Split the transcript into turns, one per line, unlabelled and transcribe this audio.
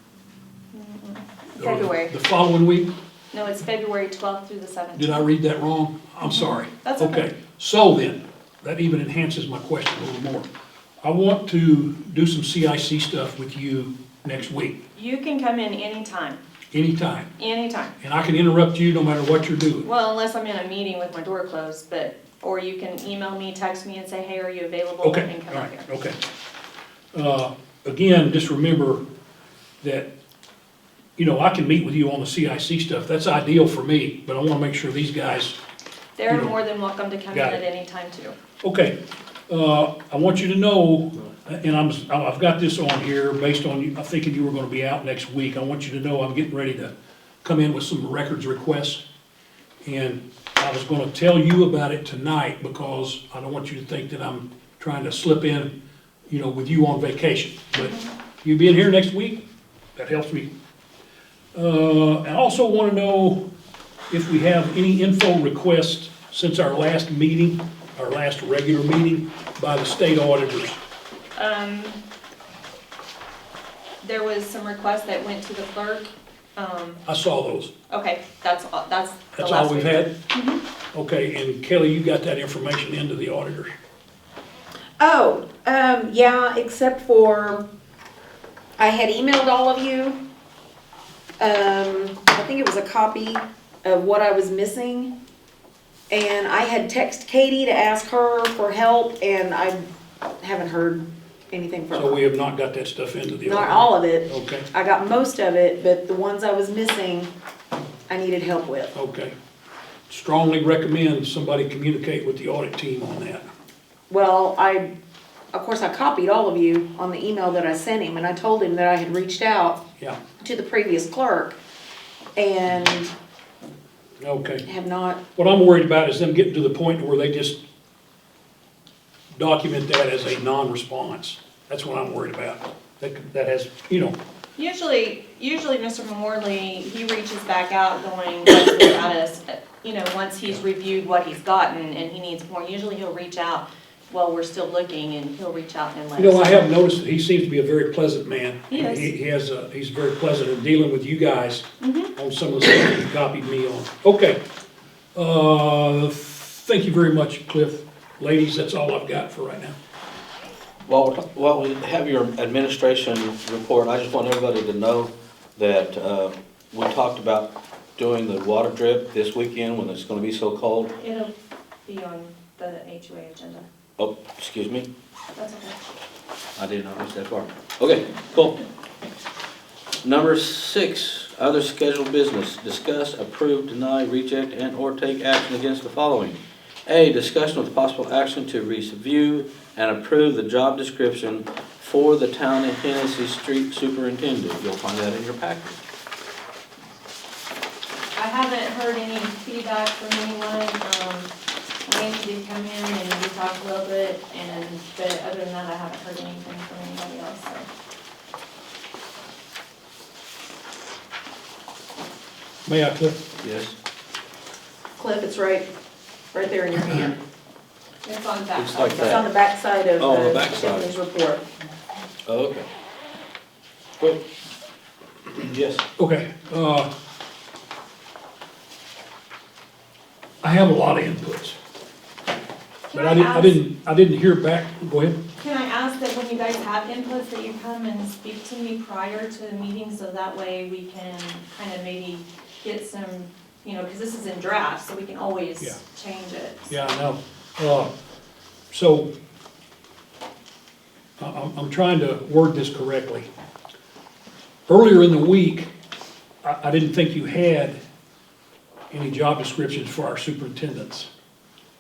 Or
February.
The following week,
No, it's February twelfth through the seventeenth.
did I read that wrong? I'm sorry.
Mm-hmm. That's okay.
So then, that even enhances my question a little more. I want to do some CIC stuff with you next week,
You can come in anytime,
anytime,
anytime.
and I can interrupt you no matter what you're doing.
Well, unless I'm in a meeting with my door closed, but, or you can email me, text me and say, hey, are you available?
Okay,
And come
all
up
right,
here.
okay. Uh, Again, just remember that, you know, I can meet with you on the CIC stuff, that's ideal for me, but I wanna make sure these guys,
They're
You know.
more than welcome to come in
Got
at
it.
any time too.
okay, uh, I want you to know, and I'm, I've got this on here based on, you- I'm thinking you were gonna be out next week, I want you to know I'm getting ready to come in with some records requests. And I was gonna tell you about it tonight because I don't want you to think that I'm trying to slip in, you know, with you on vacation. But you being here next week, that helps me. Uh, I also wanna know if we have any info requests since our last meeting, our last regular meeting by the state auditors.
Um, there was some requests that went to the clerk. Um,
I saw those.
okay, that's, all- that's the
That's all
last
we've
we've
had?
Mm-hmm.
Okay, and Kelly, you got that information into the auditors?
Oh, um, yeah, except for, I had emailed all of you, um, I think it was a copy of what I was missing. And I had text Katie to ask her for help, and I haven't heard anything from
So
her.
we have not got that stuff into the auditors?
Not all of it,
Okay,
I got most of it, but the ones I was missing, I needed help with.
okay. Strongly recommend somebody communicate with the audit team on that.
Well, I, of course, I copied all of you on the email that I sent him, and I told him that I had reached out
Yeah,
to the previous clerk and
okay.
have not,
What I'm worried about is them getting to the point where they just document that as a non-response. That's what I'm worried about. That, could- that has, you know,
Usually, usually Mr. Morley, he reaches back out going, what's the status? You know, once he's reviewed what he's gotten and he needs more, usually he'll reach out, well, we're still looking, and he'll reach out and let us.
You know, I have noticed that he seems to be a very pleasant man.
He is.
He has, a- he's very pleasant in dealing with you guys
Mm-hmm.
on some of the stuff you copied me on. Okay. Uh, Thank you very much, Cliff. Ladies, that's all I've got for right now.
While, while we have your administration report, I just want everybody to know that uh, we talked about doing the water drip this weekend when it's gonna be so cold.
It'll be on the HOA agenda.
Oh, excuse me,
That's okay.
I did not reach that far. Okay, cool. Number six, other scheduled business, discuss, approve, deny, reject, and/or take action against the following. A, discussion with possible action to review and approve the job description for the town of Hennessy Street Superintendent. You'll find that in your packet.
I haven't heard any feedback from anyone, um, Wayne did come in and we talked a little bit, and, but other than that, I haven't heard anything from anybody else, so.
May I, Cliff?
Yes.
Cliff, it's right, right there in your hand.
It's on the back.
It's like
It's on the backside of
Oh, the
the
backside.
Tiffany's report.
Okay. Good. Yes.
Okay. uh, I have a lot of inputs, but I didn't, I didn't, I didn't hear back. Go ahead.
Can I ask that when you guys have inputs, that you come and speak to me prior to the meeting, so that way we can kind of maybe get some, you know, because this is in draft, so we can always
Yeah.
change it.
Yeah, I know. Uh, So, I- I'm, I'm trying to word this correctly. Earlier in the week, I, I didn't think you had any job descriptions for our superintendents.